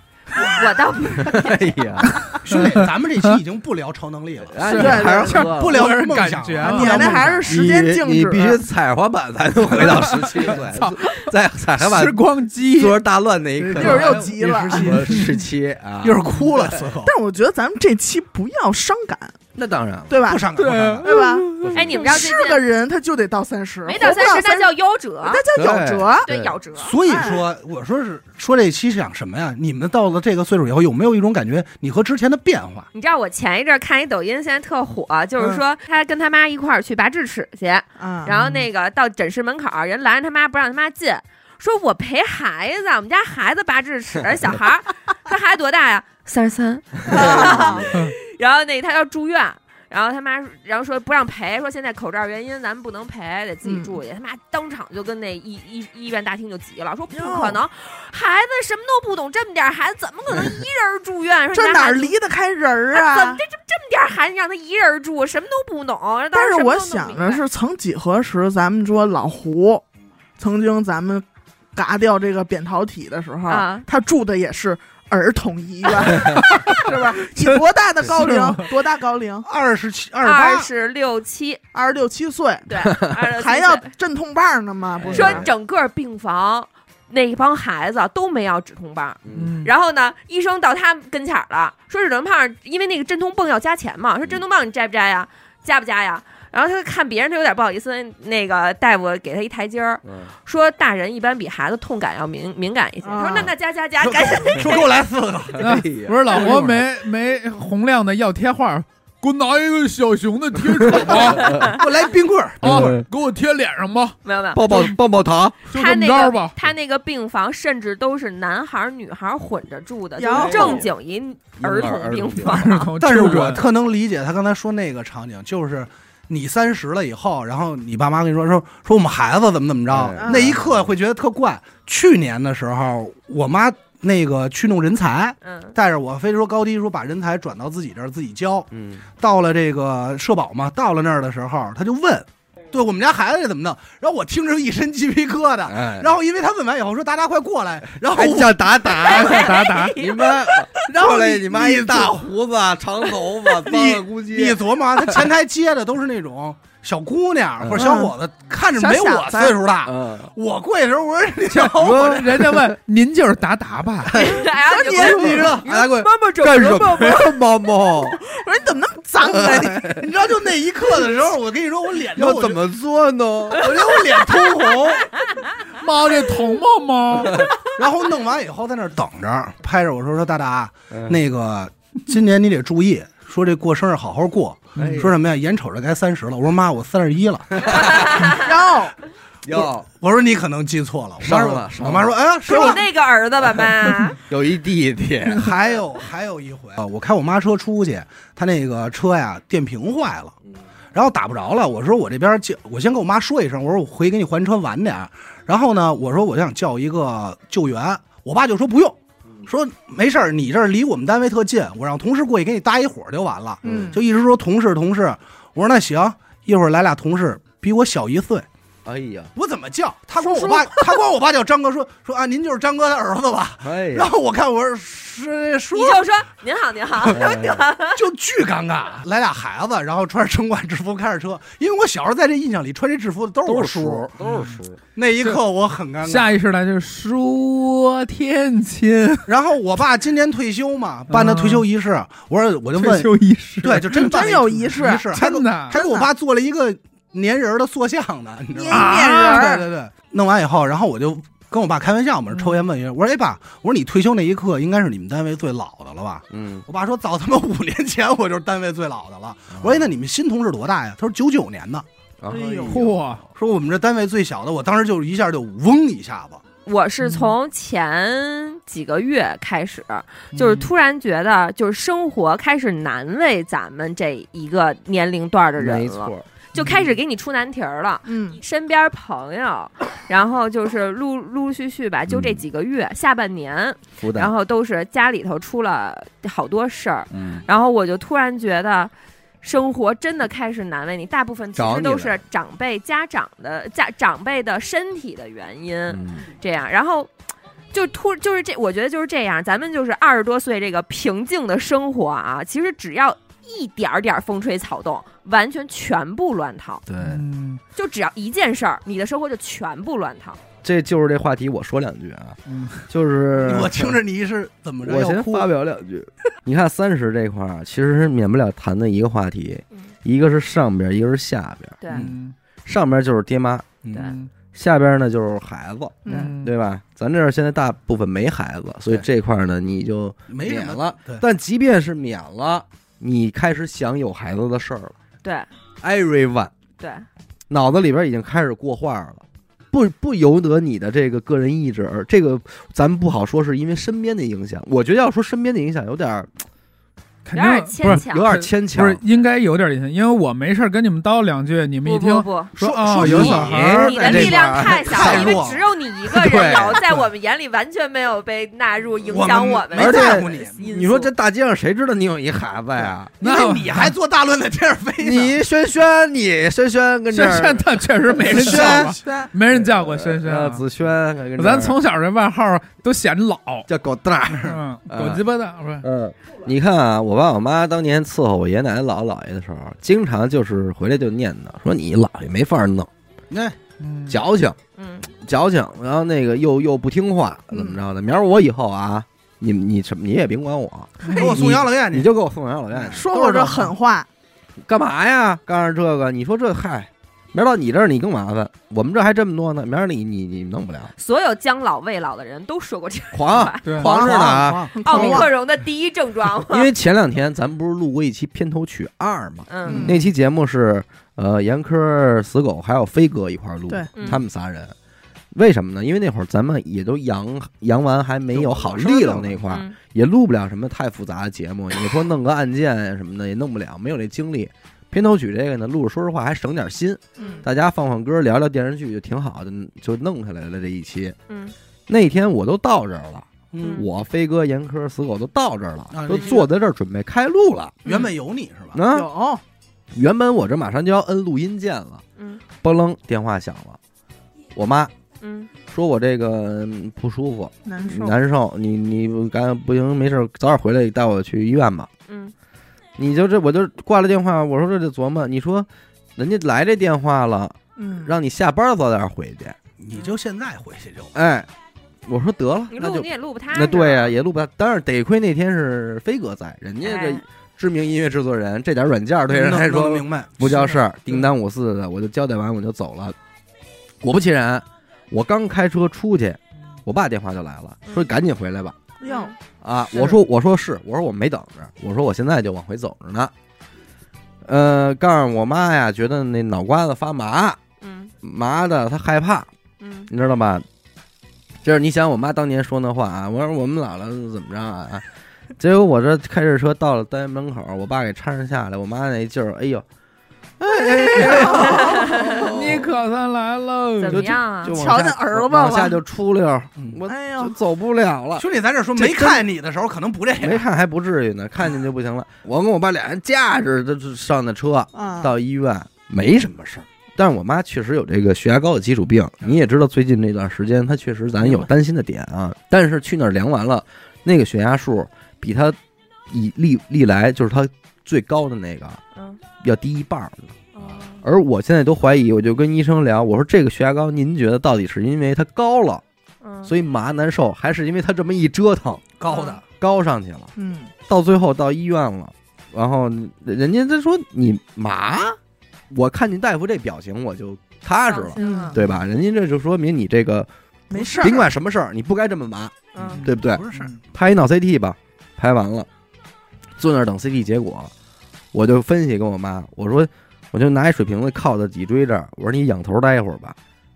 我倒不哎呀，兄弟，咱们这期已经不聊超能 力了，哎你对对还是对喝不聊我有梦感想觉了啊不你聊那梦还想是时间静你你必须止，踩滑板才能回到十七岁操，在踩滑时板光机，坐着大乱那一刻，一会儿又急了。十七啊，一会儿哭了，死后但我觉得咱们这期不要伤感，那当然了，对吧不？伤感，不伤对感，对吧？嗯哎，你们知道最是近个人他就得到三十，没到活不三十，那30叫夭折，那叫有辙。对，夭折。所以说，我说是说这期想什么呀？你们到了这个岁数以后，有没有一种感觉，你和之前的变化？你知道我前一阵儿看一抖音，现在特火，嗯就是说他跟他妈一块儿去拔智齿去，啊，然后那个到诊室门口儿，人拦着他妈不让他妈进，说我陪孩子，我们家孩子拔智齿，小孩儿，他孩子多大呀？三十三。然后 那他要住院。然后他妈，然后说不让陪，说现在口罩原因咱们不能陪，得嗯自己住去。他妈当场就跟那医医医院大厅就急了，说不可能，孩子什么都不懂，这么点儿孩子怎么 可能一人儿住院？说你这家哪孩儿子离得开人儿怎么啊？这这这么点儿孩子让他一人住，什么都不懂？当但时是什么我都弄想不着明白，是，曾几何时，咱们说老胡，曾经咱们嘎掉这个扁桃体的时候啊，他住的也是儿童医 院，是吧？你多大的高是吗龄？多大高龄？二十七、二十二八，十六七，二十六七岁，对，二十还要镇痛棒呢吗？不是呃说整个病房那帮孩子都没要止痛棒。嗯，嗯，然后呢，医生到他跟前儿了，说止痛棒，因为那个镇痛泵要加钱嘛，说镇痛棒你摘不摘呀？加不加呀？然后他看别人，他有点不好意思，那个大夫给他一台阶儿，嗯说大人一般比孩子痛感要敏敏感一些。他啊说那那加 加加，赶紧说给我来四个，哎呀不是老婆没没洪亮的要贴画，给我拿一个小熊的贴纸吧，给我来冰棍儿，啊嗯，给我贴脸上吧，没有没有，抱抱抱抱糖，就他这那么个着 吧。 他那个病房甚至都是男孩儿女孩儿混着住的，就哟是正经一儿童病婴儿房。 儿童但是就我特能理解他刚才说那个场景，就是你三十了以后，然后你爸妈跟你说说说我们孩子怎么怎么着哎，那一刻会觉得特怪。去年的时候，我妈那个去弄人才，嗯带着我非说高低说把人才转到自己这儿自己教。嗯，到了这个社保嘛，到了那儿的时候，他就问，对我们家孩子怎么弄，然后我听着一身鸡皮疙瘩。哎，然后因为他问完以后说达达快过来，然后还我叫达达，达达，哎你妈，然后过来你你妈一你大胡子、啊长头 发、脏了估 你计，琢磨啊，他前台接的都是那种小姑娘嗯或者小伙子，看着小没我小子岁数大。嗯，我跪的时候，我说你瞧我我人家问您就是达达 吧？ 然后这哎你年纪知道，哎，快妈妈整干容什吧么呀，猫猫？我说你怎么那么脏啊？你嗯你知道就那一刻的时候，我跟你说我脸都要怎，么做呢？我觉得我脸通红，猫这疼吗？猫，然后弄完以后在那儿等着，拍着我说说大大，嗯那个今年你得注意，说这过生日好好过，哎说什么呀？眼瞅着该三十了，我说妈，我三十一了。哟， 要我说你可能记错了，我妈伤了说，我妈说，哎呀，是是我我那个儿子吧， 妈，有一弟弟， 还有还有一回啊，我开我妈车出去，她那个车呀电瓶坏了，然后打不着了。我说我这边叫，我先跟我妈说一声，我说我回给你还车晚点儿。然后呢，我说我想叫一个救援，我爸就说不用，说没事儿，你这儿离我们单位特近，我让同事过去给你搭一伙儿就完了。嗯，就一直说同事同事，我说那行，一会儿来俩同事，比我小一岁， 哎呀，我怎么叫？他管我爸，他管我爸叫张哥，说说啊，您就是张哥的儿子吧？哎呀，然后我看我说是说你就说您好您好，哎就巨尴尬。来俩孩子，然后穿着城管制服开着车，因为我小时候在这印象里穿这制服的都是我都是叔叔。，都是叔，那一刻我很尴尬。下意识来就是说天亲，然后我爸今年退休嘛，办的退休仪式，我说我就退问，休仪式，对，，就真办真有一仪式仪式还给真的还给我爸做了一个粘人的塑像 呢，你知道捏吗？啊一面人对儿，对对，弄完以后，然后我就跟我爸开玩笑嘛，抽烟问一人，我说哎爸，我说你退休那一刻应该是你们单位最老的了吧？嗯，我爸说早他妈五年前我就是单位最老的了。我说哎那你们新同事多大呀？他说九九年的。然后哎呦嚯，说我们这单位最小的，我当时就一下就嗡一下子，我是从前几个月开始，就是嗯突然觉得，就是生活开始难为咱们这一个年龄段的人没了，错，嗯就开始给你出难题儿了。嗯，身边朋友，然后就是陆陆陆续续吧，就嗯这几个月，下半年，复然旦，后都是家里头出了好多事儿，嗯，然后我就突然觉得。生活真的开始难为你，大部分其找实你都了是长辈、家长的家长辈的身体的原因。嗯这样，然后就突就是这，我觉得就是这样。咱们就是二十多岁这个平静的生活啊，其实只要一点儿点儿风吹草动，完全全部乱套。对，嗯就只要一件事儿，你的生活就全部乱套。这就是这话题，我说两句 啊，嗯就是我听着你是怎么着我要先哭，发表两句。你看三十这块儿，其实是免不了谈的一个话题嗯，一个是上边，一个是下边。对，嗯上边就是爹妈，嗯下边呢就是孩子，嗯，对吧？咱这儿现在大部分没孩子，所以这块儿呢你就没什免么了。对，但即便是免了，你开始想有孩子的事儿了。对 Everyone 对，脑子里边已经开始过画了。不不由得你的这个个人意志，而这个咱们不好说，是因为身边的影响。我觉得要说身边的影响，有点儿肯有点定不牵是强，有点儿牵强不。是应该有点影响，因为我没事儿跟你们叨两句，你们一不听不不。说说哦说有你小孩儿你在的这力量块儿太小太了，因为弱了只有你一个对人，老在我们眼里完全没有被纳入影响我我们们没的在乎你，因素。你说这大街上谁知道你有一孩子 呀？因那为你还坐大轮在天上飞呢，你轩轩，你轩轩跟这轩儿轩他确实没人叫啊过，轩没人叫过轩轩啊。呃子轩跟这儿，咱从小这外号都显老，叫狗蛋儿。嗯，啊狗鸡巴的不是？嗯，你看啊，我爸我妈当年伺候我爷爷奶奶姥姥姥爷的时候，经常就是回来就念叨说你姥爷没法弄，那嗯矫情嗯，矫情，然后那个又又不听话，怎么着的？明儿我以后啊，你你什么你也别管我，给我送养老院你去，就给我送养老院去。说过这狠话，干嘛呀？告诉这个，你说这嗨，明儿到你这儿你更麻烦，我们这儿还这么多呢，明儿你你你弄不了，所有将老未老的人都说过这句黄 话。对，黄着呢啊。啊，奥密克戎的第一症 状因为前两天咱们不是录过一期片头曲二嘛？嗯那期节目是呃严科、死狗还有飞哥一块儿录对，嗯他们仨人。为什么呢？因为那会儿咱们也都阳阳完，还没有好利落那块儿，嗯啊也录不了什么太复杂的节目。你说弄个案件呀什么的也弄不了，没有那精力。片头曲这个呢，录着说实话还省点心，嗯大家放放歌，聊聊电视剧就挺好的，就弄下来了这一期。嗯那天我都到这儿了，嗯我飞哥、严科、死狗都到这儿啊了，都坐在这儿准备开录了。原本有你是吧？啊，嗯有原本我这马上就要摁录音键了，嗯嘣楞电话响了，我妈嗯说我这个嗯不舒服，难受，难受，你你赶不行，没事儿，早点回来，带我去医院吧。嗯你就这，我就挂了电话，我说这得琢磨，你说人家来这电话了，嗯，让你下班早点回去，你就现在回去就哎，我说得了，你那录就你啊也录不他那对呀、也录不到，当然得亏那天是飞哥在，人家这哎知名音乐制作人，这点软件对人能来能说明白，不叫事儿，对叮当五四的，我就交代完我就走了。果不其然，我刚开车出去，我爸电话就来了，说嗯赶紧回来吧。要啊，是我说我说是，我说我没等着，我说我现在就往回走着呢。呃，告诉我妈呀，觉得那脑瓜子发麻，嗯麻的她害怕，嗯你知道吧？就是你想我妈当年说那话啊，我说我们姥姥怎么着啊？结果我这开着车到了单元门口，我爸给搀着下来，我妈那劲儿，哎呦，你可算来了，怎么样啊就？往瞧下见儿子往吧往下就出溜儿，嗯我哎就呦，走不了了。兄弟在这说这没看你的时候可能不这没样，看还不至于呢，看见就不行了。我跟我爸俩人架着这这上的车啊，到医院，没什么事儿。但是我妈确实有这个血压高的基础病，你也知道，最近这段时间她确实咱有担心的点啊。但是去那儿量完了，那个血压数比她以历历来就是她最高的那个嗯要低一半儿。哦而我现在都怀疑，我就跟医生聊，我说这个血压高，您觉得到底是因为它高了，嗯，所以麻难受，还是因为它这么一折腾高的高上去了？嗯，到最后到医院了，然后人家他说你麻，我看见大夫这表情我就踏实放了，嗯心了，对吧？人家这就说明你这个没事儿甭，管什么事儿，你不该这么麻，嗯对不对？不是事儿，拍一脑 CT 吧，拍完了，坐那儿等 CT 结果，我就分析跟我妈，我说我就拿一水瓶子靠在脊椎这儿，我说你仰头待一会儿吧。